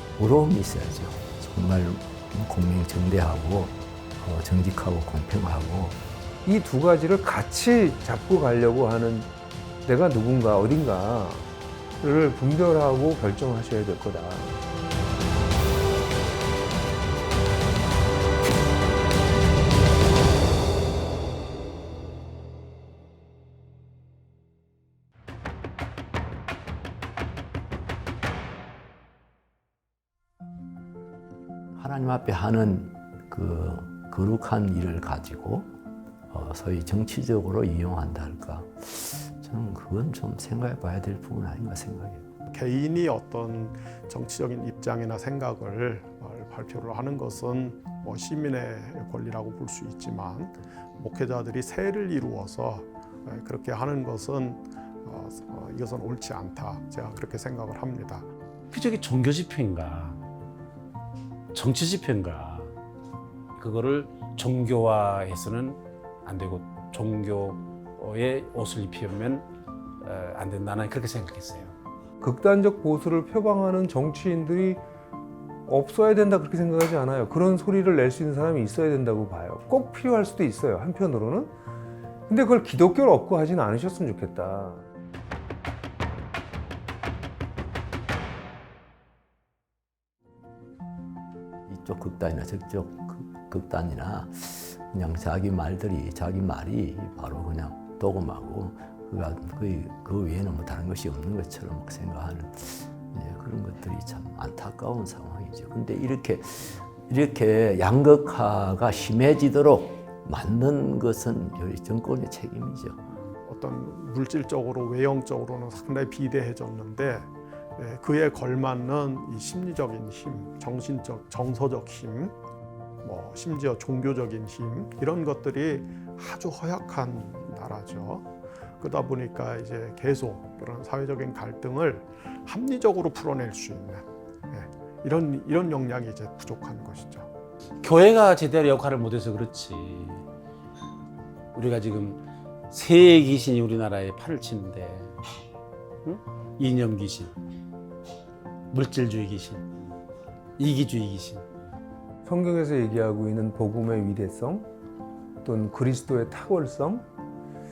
부러움이 있어야죠. 정말 공명정대하고 어, 정직하고 공평하고 이 두 가지를 같이 잡고 가려고 하는 내가 누군가 어딘가 를 분별하고 결정하셔야 될 거다. 하나님 앞에 하는 그 거룩한 일을 가지고 어, 소위 정치적으로 이용한다 할까? 저는 그건 좀 생각해 봐야 될 부분 아닌가 생각해요. 개인이 어떤 정치적인 입장이나 생각을 어, 발표를 하는 것은 뭐 시민의 권리라고 볼 수 있지만 목회자들이 세를 이루어서 에, 그렇게 하는 것은 어, 어, 이것은 옳지 않다. 제가 그렇게 생각을 합니다. 그 저게 종교 집회인가 정치 집회인가 그거를 종교화해서는 안 되고 종교 의 옷을 입히면 어, 안 된다는 그렇게 생각했어요. 극단적 보수를 표방하는 정치인들이 없어야 된다 그렇게 생각하지 않아요. 그런 소리를 낼 수 있는 사람이 있어야 된다고 봐요. 꼭 필요할 수도 있어요. 한편으로는. 근데 그걸 기독교를 얻고 하진 않으셨으면 좋겠다. 이쪽 극단이나 저쪽 극- 극단이나 그냥 자기 말들이 자기 말이 바로 그냥 도금하고 그가 그, 그 외에는 뭐 다른 것이 없는 것처럼 막 생각하는 예, 그런 것들이 참 안타까운 상황이죠. 근데 이렇게 이렇게 양극화가 심해지도록 만든 것은 정권의 책임이죠. 어떤 물질적으로 외형적으로는 상당히 비대해졌는데 예, 그에 걸맞는 이 심리적인 힘, 정신적, 정서적 힘, 뭐 심지어 종교적인 힘 이런 것들이 아주 허약한 나라죠. 그러다 보니까 이제 계속 그런 사회적인 갈등을 합리적으로 풀어낼 수 있는 예, 이런 이런 역량이 이제 부족한 것이죠. 교회가 제대로 역할을 못해서 그렇지. 우리가 지금 새 귀신이 우리나라에 팔을 치는데, 응? 이념 귀신, 물질주의 귀신, 이기주의 귀신. 성경에서 얘기하고 있는 복음의 위대성 또는 그리스도의 탁월성